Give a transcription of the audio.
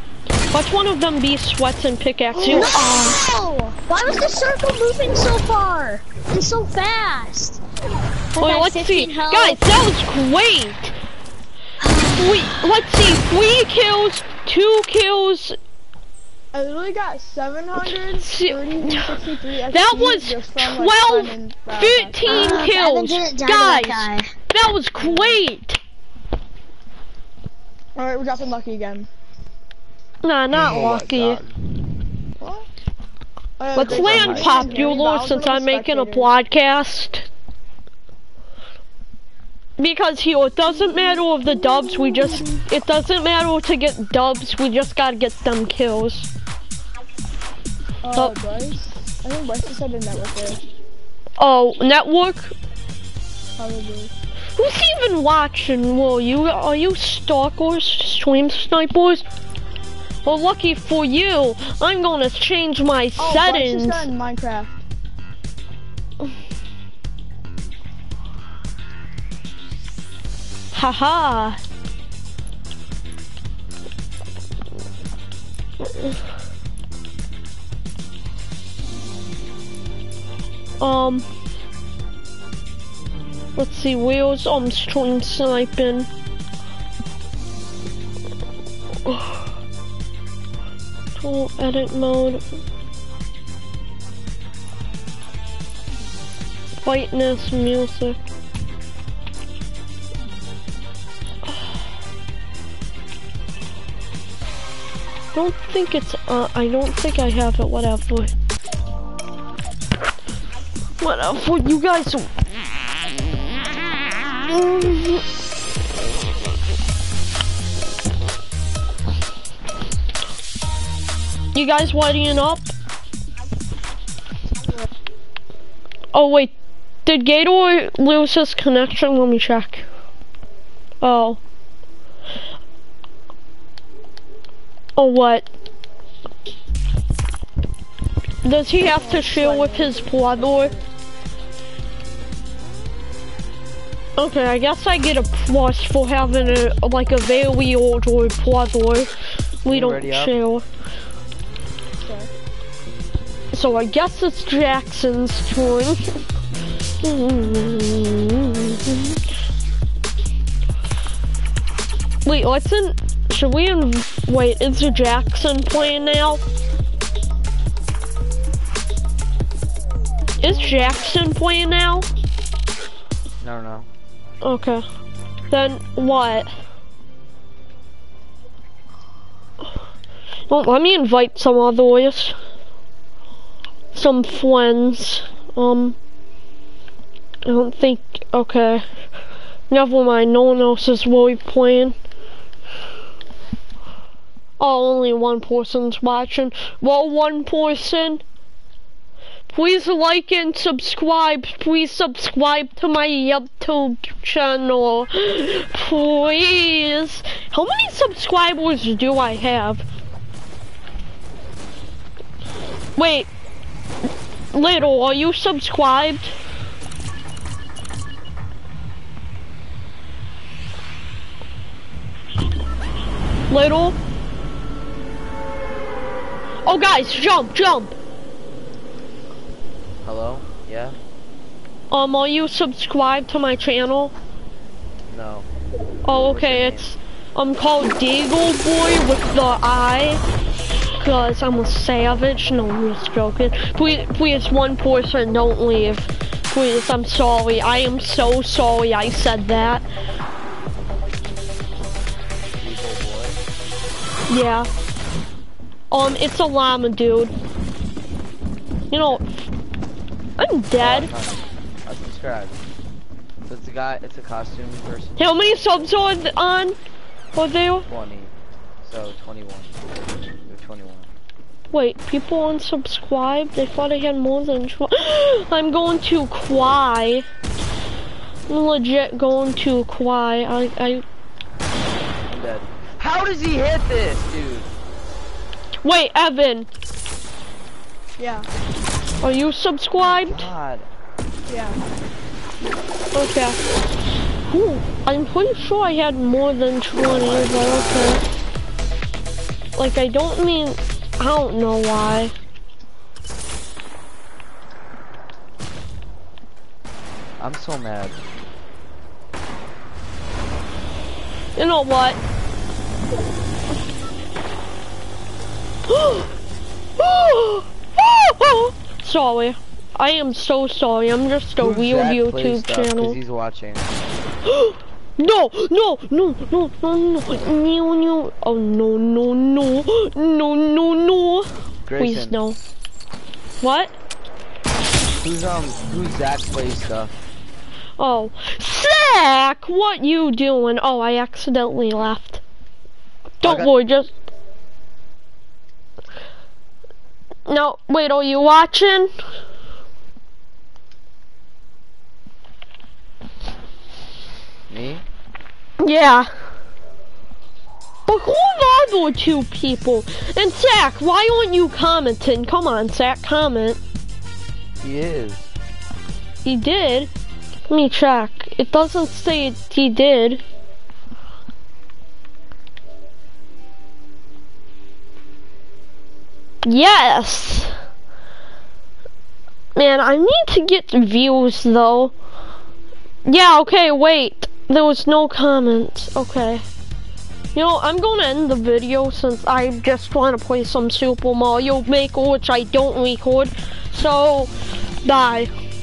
Watch one of them be sweats and pickaxe you. No! Oh. Why was the circle moving so far and so fast? Wait, had let's see. health. Guys, that was great. We, let's see. Three kills, two kills. I literally got 730, See- 63 That XP was just from, 12, like, Simon, uh, 15 Uh, kills. didn't die to that Guys, that was great. Alright, we're dropping lucky again. Nah, not Oh my lucky. What? Let's they- land they- popular they- since I'm making a podcast. Because here, it doesn't matter of the dubs, we just, it doesn't matter to get dubs, we just gotta get them kills. Uh, Oh. Bryce? I think Bryce just had a network there. Oh, network? Probably. Who's even watching? Well, you, are you stalkers, stream snipers? Well, lucky for you, I'm gonna change my Oh, settings. in Minecraft. Haha. Um. Let's see, wheels um stream sniping. Tool edit mode. Whiteness music. don't think it's, uh, I don't think I have it, whatever. Whatever, you guys. You guys winding up? Oh wait, did Gator lose his connection? Let me check. Oh. Oh what? Does he have to share with his brother? Okay, I guess I get a plus for having a like a very old older brother. We don't share. So I guess it's Jackson's turn. Wait, what's in? Should we? In, wait, is the Jackson playing now? Is Jackson playing now? No, no. Okay. Then what? Well, let me invite some other others. Some friends. Um. I don't think. Okay. Never mind. No one else is really playing. Oh, only one person's watching. Well, one person. Please like and subscribe. Please subscribe to my YouTube channel. Please. How many subscribers do I have? Wait, Little, are you subscribed? Little? Oh guys, jump, jump! Hello? Yeah? Um, are you subscribed to my channel? No. Oh, okay, it's, I'm called Deagle Boy with the I, cause I'm a savage, no, I'm just joking. Please, please, one person, don't leave. Please, I'm sorry, I am so sorry I said that. Yeah. Um, it's a llama, dude. You know, I'm dead. Oh, I subscribe. So it's a guy, it's a costume person. How many subs are on? Are there? 20. So 21. You're 21. Wait, people unsubscribed? They thought I had more than tw- I'm going to Quai. I'm legit going to Quai. I, I, I'm dead. How does he hit this, dude? wait, Evan, Yeah, are you subscribed? Oh God. yeah. Okay. Ooh, I'm pretty sure I had more than 20, but okay. Like, I don't mean, I don't know why. I'm so mad. You know what? sorry. I am so sorry. I'm just a Who's real YouTube Play Stuff? 'Cause channel. he's watching. No, no, no, no, no, no, no, no. Oh no, no, no, no, no, no. Please no. What? who's um, who's Zach Play Stuff? Oh, Zach, what you doing? Oh, I accidentally left. Don't got- worry, just. No, wait, are you watching? Me? Yeah. But who are the two people? And Zach, why aren't you commenting? Come on, Zach, comment. He is. He did. Let me check. It doesn't say he did. Yes. Man, I need to get views though. Yeah, okay, wait. There was no comments. Okay. You know, I'm gonna end the video since I just wanna play some Super Mario Maker, which I don't record. So, bye.